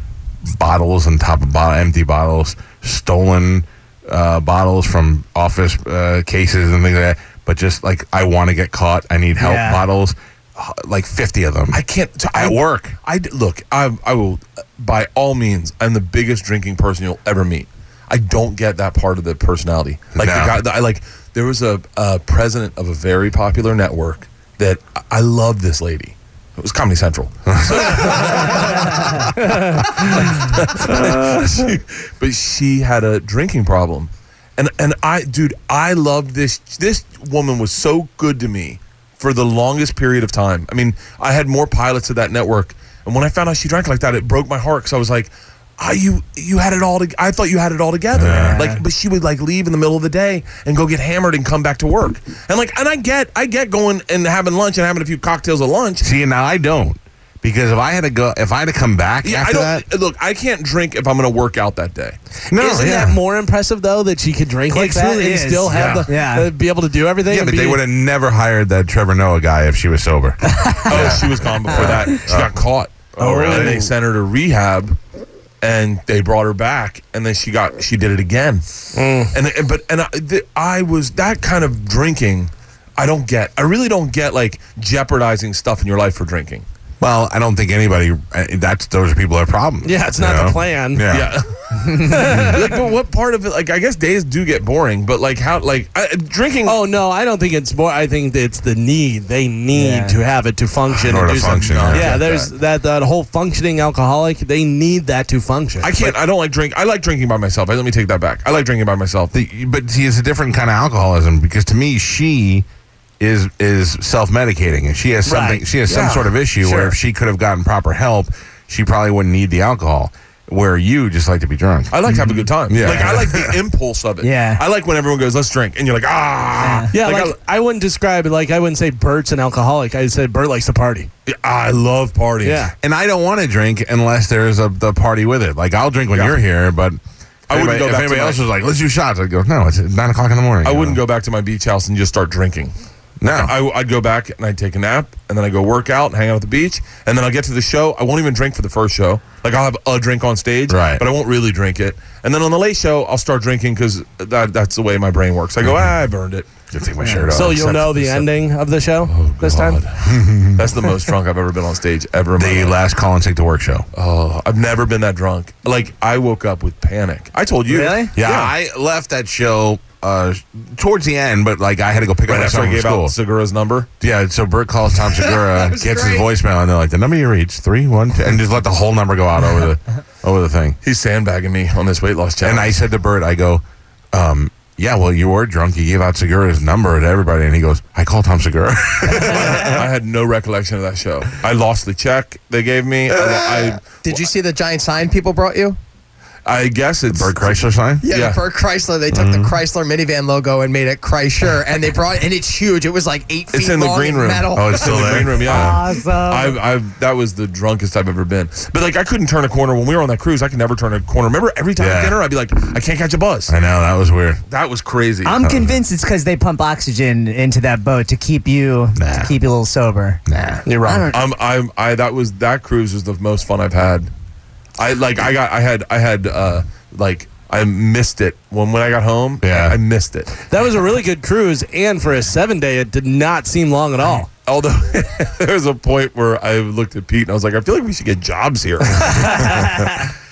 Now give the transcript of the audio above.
bottles on top of bottle, empty bottles, stolen uh, bottles from office uh, cases and things like that. But just like I want to get caught, I need help. Yeah. Bottles, h- like fifty of them. I can't. so I at work. I d- look. I I will uh, by all means. I'm the biggest drinking person you'll ever meet. I don't get that part of the personality. Like No. the guy. The, I like. There was a, a president of a very popular network that I- I love. This lady. It was Comedy Central. she, but she had a drinking problem, and and I, dude, I loved this. This woman was so good to me for the longest period of time. I mean, I had more pilots of that network, and when I found out she drank like that, it broke my heart because I was like. I, you you had it all. To, I thought you had it all together. Yeah. Like, but she would like leave in the middle of the day and go get hammered and come back to work. And like, and I get, I get going and having lunch and having a few cocktails at lunch. See, now I don't because if I had to go, if I had to come back Yeah, after I that, don't look. I can't drink if I'm going to work out that day. no, Isn't yeah. that more impressive though that she could drink like It that truly and is. still have Yeah. the Yeah. uh, be able to do everything? Yeah, and but they be- would have never hired that Trevor Noah guy if she was sober. Oh, she was gone before that. She got caught. Uh, Oh, really? And they sent her to rehab, and they brought her back, and then she got she did it again. Mm. And, and but and I, th- I was that kind of drinking. I don't get. I really don't get like jeopardizing stuff in your life for drinking. well, I don't think anybody. uh, That's those are people who have problems. Yeah, it's you not know? the plan. Yeah. Yeah. like, but what part of it? Like, I guess days do get boring, but like how like I, drinking. Oh no, I don't think it's more. I think it's the need. They need Yeah. to have it to function. In order and to do function, something. yeah. Yeah, Yeah, there's that. that whole functioning alcoholic. They need that to function. I can't. I don't like drink. I like drinking by myself. Let me take that back. I like drinking by myself. The- but see, it's a different kind of alcoholism because to me, she is is self medicating, and she has something. Right. She has some Yeah. sort of issue Sure. where if she could have gotten proper help, she probably wouldn't need the alcohol. where you just like to be drunk. I like to have a good time. Yeah. Like I like the impulse of it. Yeah. I like when everyone goes, let's drink, and you're like, ah. Yeah, Like, like, I, wouldn't describe it like I wouldn't say Bert's an alcoholic. I'd say Bert likes to party. I, I love partying. Yeah. and I don't want to drink unless there's a the party with it. Like I'll drink when Yeah. you're here, but I wouldn't anybody- go if back anybody tonight. else was like, let's do shots, I'd go. No, it's at nine o'clock in the morning. I wouldn't go back to my beach house and just start drinking. No. I, I'd go back and I'd take a nap, and then I go work out and hang out at the beach, and then I'll get to the show. I won't even drink for the first show. Like I'll have a drink on stage, Right. But I won't really drink it. And then on the late show, I'll start drinking because that, that's the way my brain works. I go, Mm-hmm. ah, I burned it. Just take my shirt off. Oh, so you'll Except- know the ending of the show this time. time, that's the most drunk I've ever been on stage ever. In my the life. last call and take to work show. Oh, I've never been that drunk. Like I woke up with panic. I told you, Really? Yeah, I left that show uh, towards the end, but like I had to go pick Right up my after son I from gave school. out Segura's number. Yeah, so Bert calls Tom Segura, was gets his great. voicemail, and they're like, "The number you reached three one two, and just let the whole number go out over the over the thing. He's sandbagging me on this weight loss challenge. And I said to Bert, I go, um, "Yeah, well, you were drunk. You gave out Segura's number to everybody," and he goes, "I called Tom Segura." I had no recollection of that show. I lost the check they gave me. I, I, Did you see the giant sign people brought you? I guess it's Bert Chrysler sign. Yeah, Yeah. for Chrysler, they took the Chrysler minivan logo and made it Chrysler, and they brought and it's huge. It was like eight feet It's in the long green room. metal. Oh, it's in still the there. green room. Yeah, Awesome. I've, I've that was the drunkest I've ever been. But like, I couldn't turn a corner when we were on that cruise. I could never turn a corner. Remember, every time at Yeah. dinner, I'd be like, I can't catch a buzz. Uh, I know that was weird. That was crazy. I'm convinced it's because they pump oxygen into that boat to keep you to Nah. keep you a little sober. Nah. You're I wrong. don't. I'm, Um, I'm, I that was that cruise was the most fun I've had. I like I got I had I had uh like I missed it when when I got home. Yeah. I missed it. That was a really good cruise, and for a seven day, it did not seem long at all. Although there was a point where I looked at Pete and I was like, I feel like we should get jobs here.